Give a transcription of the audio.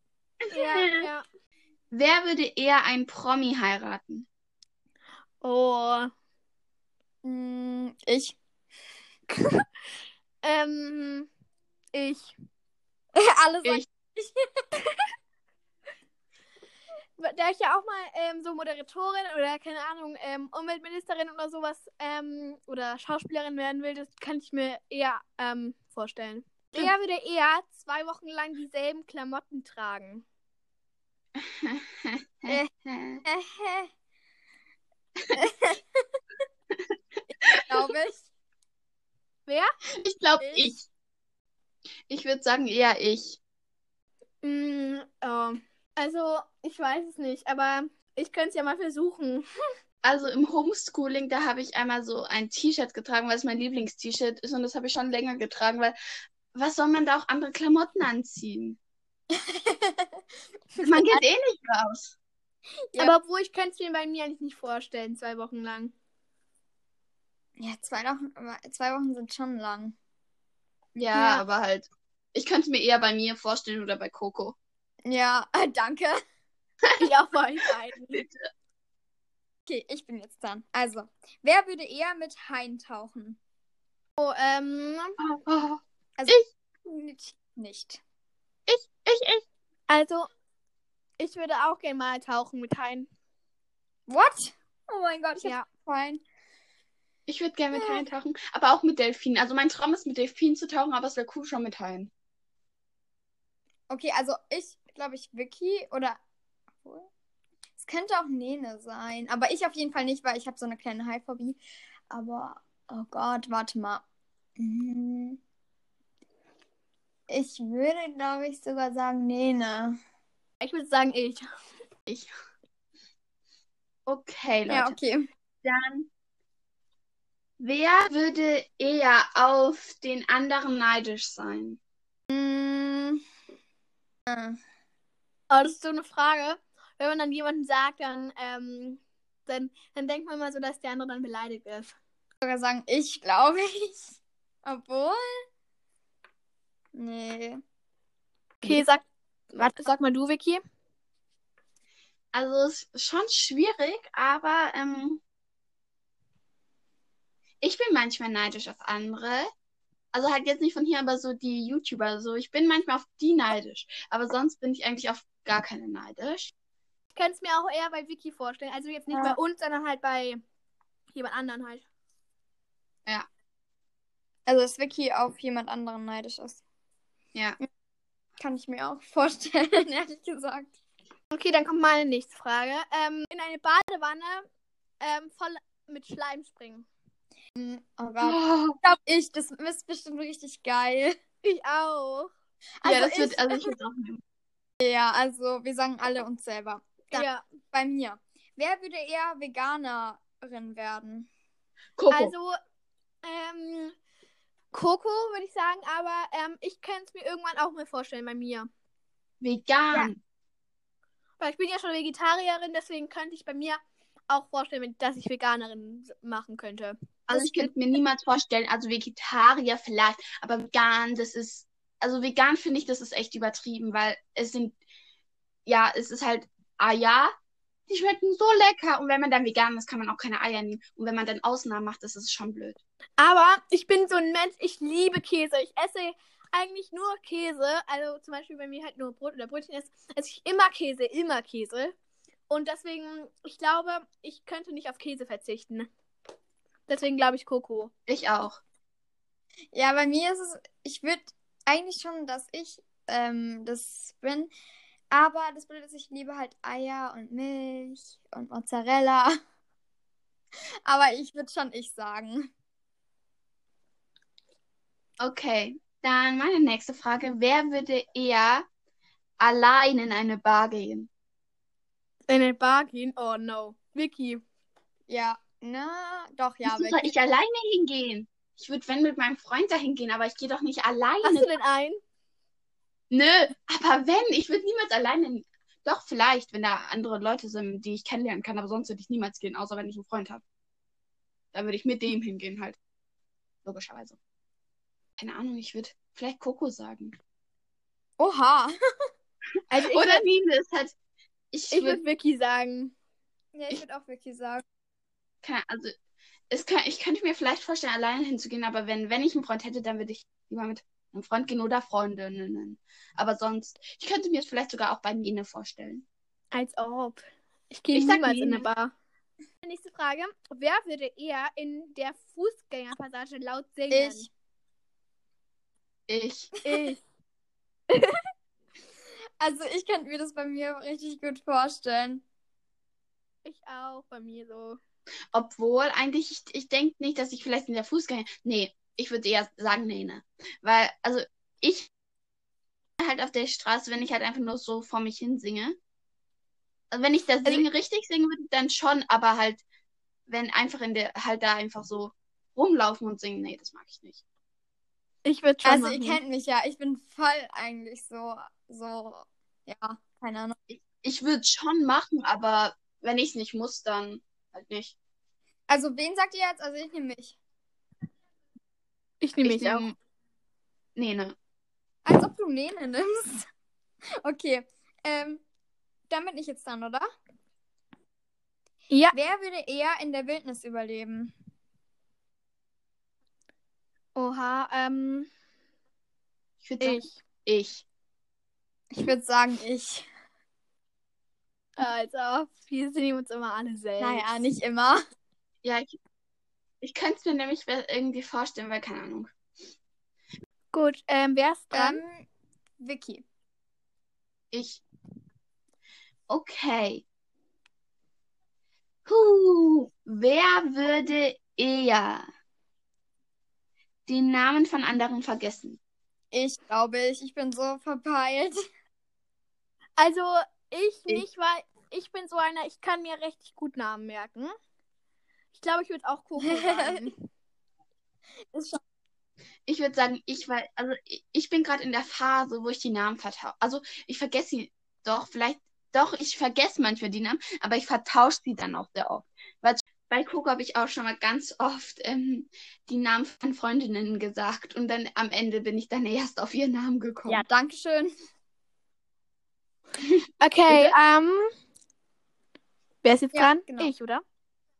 Ja, ja. Wer würde eher einen Promi heiraten? Oh. Hm, ich. Ähm. Ich. Alle sagen, Ich. Da ich ja auch mal ähm, so Moderatorin oder keine Ahnung, ähm, Umweltministerin oder sowas ähm, oder Schauspielerin werden will, das kann ich mir eher ähm, vorstellen. Stimmt. Wer würde eher zwei Wochen lang dieselben Klamotten tragen? äh, glaube ich. ich glaube Ich? ich. Ich würde sagen eher ich. Mm, oh. Also, ich weiß es nicht, aber ich könnte es ja mal versuchen. Also im Homeschooling, da habe ich einmal so ein T-Shirt getragen, weil es mein Lieblingst-T-Shirt ist und das habe ich schon länger getragen, weil was soll man da auch andere Klamotten anziehen? Man geht eh nicht mehr aus. Ja. Aber obwohl, ich könnte es mir bei mir eigentlich nicht vorstellen, zwei Wochen lang. Ja, zwei Wochen, aber zwei Wochen sind schon lang. Ja, Ja. aber halt. Ich könnte es mir eher bei mir vorstellen oder bei Coco. Ja, äh, danke. Ich auch bei euch beiden. Okay, ich bin jetzt dran. Also, wer würde eher mit Haien tauchen? Oh, ähm, Oh, Nicht. nicht. ich, ich. also, ich würde auch gerne mal tauchen mit Haien. What? Oh mein Gott, ich Ja. hab's gefallen. Ich würde gerne mit Haien tauchen, aber auch mit Delfinen. Also mein Traum ist, mit Delfinen zu tauchen, aber es wäre cool schon mit Haien. Okay, also ich glaube ich Vicky oder obwohl, es könnte auch Nene sein, aber ich auf jeden Fall nicht, weil ich habe so eine kleine Haiphobie. Aber oh Gott, warte mal. Hm. Ich würde glaube ich sogar sagen Nene. Ich würde sagen, ich. Okay, Leute. Ja, okay. Dann, wer würde eher auf den anderen neidisch sein? Hm. Ah. Oh, das ist so eine Frage. Wenn man dann jemanden sagt, dann, ähm, dann, dann denkt man mal so, dass der andere dann beleidigt ist. sogar sagen, ich glaube ich. Obwohl. Nee. Okay, sag, warte, sag mal du, Vicky. Also, es ist schon schwierig, aber ähm, ich bin manchmal neidisch auf andere. Also halt jetzt nicht von hier, aber so die YouTuber so. Ich bin manchmal auf die neidisch, aber sonst bin ich eigentlich auf gar keine neidisch. Ich könnte es mir auch eher bei Vicky vorstellen. Also jetzt nicht Ja. bei uns, sondern halt bei jemand anderen halt. Also dass Vicky auf jemand anderen neidisch ist. Ja. Kann ich mir auch vorstellen, ehrlich gesagt. Okay, dann kommt meine nächste Frage. Ähm, in eine Badewanne ähm, voll mit Schleim springen. Oh Gott. Oh, Glaub ich, das ist bestimmt richtig geil. Ich auch. Also ja, das wird, ich- also ich würde auch nehmen. Ja, also wir sagen alle uns selber. Dann- Ja. Bei mir. Wer würde eher Veganerin werden? Coco. Also, ähm, Coco würde ich sagen, aber ähm, ich könnte es mir irgendwann auch mal vorstellen bei mir. vegan. Weil ich bin ja schon Vegetarierin, deswegen könnte ich bei mir auch vorstellen, wenn- dass ich Veganerin machen könnte. Also ich könnte mir niemals vorstellen, also Vegetarier vielleicht, aber vegan, das ist, also vegan finde ich, das ist echt übertrieben, weil es sind, ja, es ist halt Eier, die schmecken so lecker und wenn man dann vegan ist, kann man auch keine Eier nehmen und wenn man dann Ausnahmen macht, das ist schon blöd. Aber ich bin so ein Mensch, ich liebe Käse. Ich esse eigentlich nur Käse. Also zum Beispiel, wenn mir halt nur Brot oder Brötchen ist, esse ich immer Käse, immer Käse. Und deswegen, ich glaube, ich könnte nicht auf Käse verzichten. Deswegen glaube ich Coco. Ich auch. Ja, bei mir ist es, ich würde eigentlich schon, dass ich ähm, das bin. Aber das Blöde ist, ich liebe halt Eier und Milch und Mozzarella. Aber ich würde schon ich sagen. Okay, dann meine nächste Frage. Wer würde eher allein in eine Bar gehen? In eine Bar gehen? Oh no. Vicky. Ja, na, doch, ja. Wieso soll ich alleine hingehen? Ich würde, wenn, mit meinem Freund dahin gehen, aber ich gehe doch nicht alleine. Hast du denn einen? Nö, Ne? aber wenn, ich würde niemals alleine. Doch, vielleicht, wenn da andere Leute sind, die ich kennenlernen kann, aber sonst würde ich niemals gehen, außer wenn ich einen Freund habe. Dann würde ich mit dem hingehen halt. Logischerweise. Keine Ahnung, ich würde vielleicht Coco sagen. Oha. Also ich Oder Nina ist halt. Ich, Ich würde. würde Vicky sagen. Ja, ich würde auch wirklich sagen. keine- Also, es kann, ich könnte mir vielleicht vorstellen, alleine hinzugehen, aber wenn, wenn ich einen Freund hätte, dann würde ich lieber mit einem Freund gehen oder Freundinnen. Aber sonst, ich könnte mir es vielleicht sogar auch bei Nene vorstellen. Als ob. Ich gehe Ich sag niemals in nie. eine Bar. Nächste Frage. Wer würde eher in der Fußgängerpassage laut singen? Ich. Ich. Ich. Also ich könnte mir das bei mir richtig gut vorstellen. Ich auch, bei mir so. Obwohl, eigentlich, ich, ich denke nicht, dass ich vielleicht in der Fußgänger. Nee, ich würde eher sagen, nee, ne. Weil, also, ich halt auf der Straße, wenn ich halt einfach nur so vor mich hin singe. Also, wenn ich das Also- Singen richtig singen würde, dann schon, aber halt, wenn einfach in der, halt da einfach so rumlaufen und singen, nee, das mag ich nicht. Ich würde schon. also machen. ihr kennt mich ja, ich bin voll eigentlich so, so, ja, keine Ahnung. Ich würde schon machen, aber wenn ich es nicht muss, dann halt nicht. Also wen sagt ihr jetzt? Also ich nehme mich. Ich nehme Ich mich auch. nehm- Nee, ne. Als ob du Nene nimmst. Okay. Ähm, dann bin ich jetzt dran, oder? Ja. Wer würde eher in der Wildnis überleben? Oha, ähm, Ich würde sagen, ich. ich. Ich würde sagen, ich. Also, wir nehmen uns immer alle selbst. Naja, nicht immer. Ja, ich, ich könnte es mir nämlich irgendwie vorstellen, weil, keine Ahnung. Gut, ähm, wer ist dran? Ähm, Vicky. Ich. Okay. Huh, wer würde eher den Namen von anderen vergessen? Ich glaube ich. Ich bin so verpeilt. Also, ich, Ich. nicht, weil ich bin so einer, ich kann mir richtig gut Namen merken. Ich glaube, ich würde auch Coco sagen. Ist schon Ich würde sagen, ich weil also ich, ich bin gerade in der Phase, wo ich die Namen vertausche. Also ich vergesse sie doch, vielleicht doch, ich vergesse manchmal die Namen, aber ich vertausche sie dann auch sehr oft. Weil bei Coco habe ich auch schon mal ganz oft ähm, die Namen von Freundinnen gesagt und dann am Ende bin ich dann erst auf ihren Namen gekommen. ja, danke schön. Okay, Bitte? ähm, wer ist jetzt Ja, dran? genau. Ich, oder?